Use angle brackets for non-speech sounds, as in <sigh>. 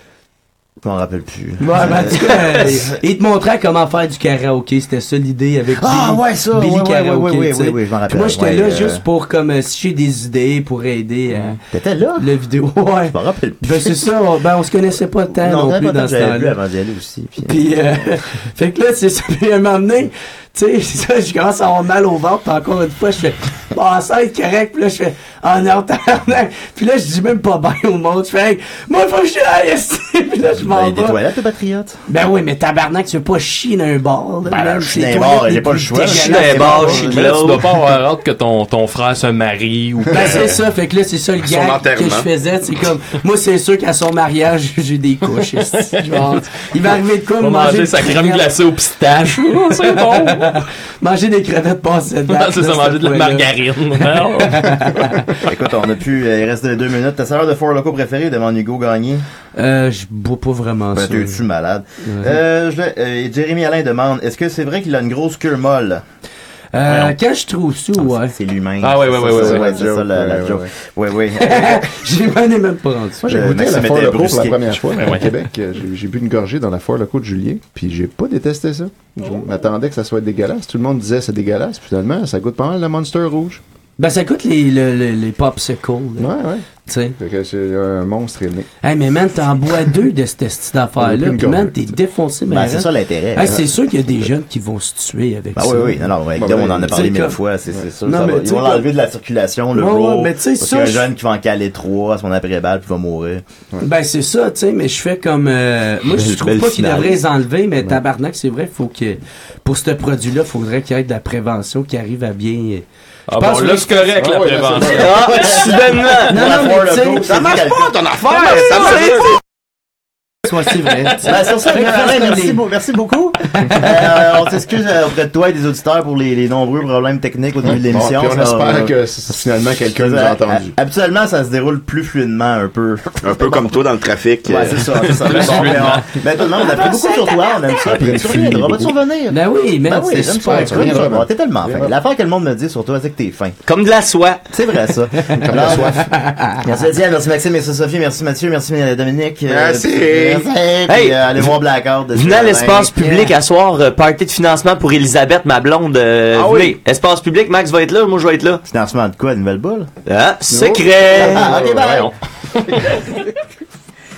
Je m'en rappelle plus. Ouais, ben, en tout cas, euh, il te montrait comment faire du karaoké. C'était ça l'idée avec Ah, Billy, ouais, ça, Billy ouais, ouais, Karaoké. ouais, ouais, tu sais. ouais, ouais, je m'en rappelle, Puis moi, j'étais ouais, là euh, juste pour comme euh, si j'ai des idées pour aider euh, T'étais là? le <laughs> vidéo. Ouais. Je m'en rappelle plus. Ben c'est ça. On, ben on se connaissait pas tant non, t'avais plus pas dans tant, ce j'avais plus temps-là. avant d'y aller aussi. puis- Puis, euh, <laughs> fait que là, c'est ça. Puis, à un moment donné, tu sais, <laughs> c'est ça, je commence à avoir mal au ventre. Puis, encore une fois, je fais, bon, ça va être correct. Puis là, je fais, ah non, <laughs> tabarnak. Puis là, je dis même pas bien au monde. Je fais, hey, moi, faut que je suis là, esti. Puis là, je Ben, m'en il y a des vais. toilettes, le <laughs> patriote? Ben oui, mais tabarnak, tu veux pas chier dans un bar, là. Ben, Même je si suis dans les un bar, toilettes j'ai les pas le plus choix. Je suis dans dégueulasses. les bars, je suis Mais là, tu dois close. pas avoir hâte que ton, ton frère se marie ou Ben, c'est ça, fait que là, c'est ça le gag que enterrement. je faisais. C'est comme, moi, c'est sûr qu'à son mariage, <laughs> j'ai des <laughs> couches. esti. Genre, il va arriver de quoi va manger sa crème glacée au pistache. Oh, c'est bon. manger des crevettes passer <laughs> Non, c'est ça, manger de la margarine. Ah Ben, Écoute, on a pu. euh, Il reste deux minutes. Ta saveur de four locaux préférée devant Hugo Gagné? Euh, je bois pas vraiment Ben, ça. T'es-tu malade? Ouais. Euh, je- euh, Jérémy Alain demande, est-ce que c'est vrai qu'il a une grosse queue molle? Euh, quand je trouve ça, ouais. C'est l'humain. Ah, ouais, ouais, ouais, ouais, C'est ça, ouais. C'est ça, la, la Ouais, joke. ouais, Ouais, ouais. <laughs> J'ai même même pas rendu ça. Moi, j'ai Euh, goûté à Maxime la foire était locaux pour la brusqué. première fois Ouais, au ouais. Québec. euh, J'ai j'ai bu une gorgée dans la foire locaux de Julien, puis j'ai pas détesté ça. Je m'attendais que ça soit dégueulasse. Tout le monde disait c'est dégueulasse. puis Finalement, ça goûte pas mal le Monster Rouge. Ben, ça coûte les, le- le- les popsicles, Ouais, là, ouais. tu sais. Fait que c'est un monstre est né. Hey, mais man, t'en bois deux de cette petite On a affaire-là, plus puis une man, gorgée, t'es défoncé, Ah, Ben, mais c'est ça l'intérêt. Hey, c'est sûr qu'il y a des jeunes qui vont se tuer avec Ben ça. oui, oui, non, non, ouais, Bah, Guillaume, ben, on en a parlé tu sais, mille comme- fois, c'est c'est sûr. Non, ça mais va- tu Ils sais, vont comme- l'enlever de la circulation le Ouais, jour. ouais, mais tu sais, parce ça, qu'il y a un je- jeune qui va en caler trois à son après-balle puis va mourir. Ben c'est ça, tu sais, mais je fais comme euh, moi je Belle- trouve belle pas qu'ils finale. devraient les enlever, mais tabarnak, c'est vrai, faut que pour ce produit-là, faudrait qu'il y ait de la prévention qui arrive à bien. euh, Ah pense bon, là, que- c'est correct, la Ah ouais, là, prévention. Ah, soudainement! Non, non, mais tu sais, Ça marche pas ton affaire! Ça hein? marche soit c'est vrai. tu sais. Ben, sur ça, Fait que Alain, reste merci, les- beau- merci beaucoup. Euh, on s'excuse euh, auprès de toi et des auditeurs pour les, les nombreux problèmes techniques au début de Bon, l'émission. Ah, puis on Ça, espère euh, que c- finalement quelqu'un nous a ça, entendu. a- Habituellement, ça se déroule plus fluidement un peu. Un peu comme toi dans le trafic. euh. Ouais, c'est ça, c'est ça. Bon, mais on- ben, tout le monde, on a pris beaucoup sur toi, on aime ça, puis tu reviendras, va-tu <laughs> revenir? Ben oui, mais Ben oui, c'est j'aime super. ça, tu reviendras. cool. Bon, T'es tellement fin. Vraiment. L'affaire que le monde me dit sur toi, c'est que t'es fin. Comme de la soie. C'est <laughs> vrai, ça. Comme la Alors, soif. <laughs> Merci Étienne, merci Maxime, merci Sophie, merci Mathieu, merci euh, Dominique. euh, Merci. Merci. Hey. Puis, euh, allez voir Blackout. de Venez à Sylvain. l'espace public à soir, euh, party de financement pour Elisabeth, ma blonde. euh, Ah oui. venez. Espace public, Max va être là, moi je vais être là. Financement de quoi, une nouvelle boule? Ah, <laughs> secret! Ah, ok, bye.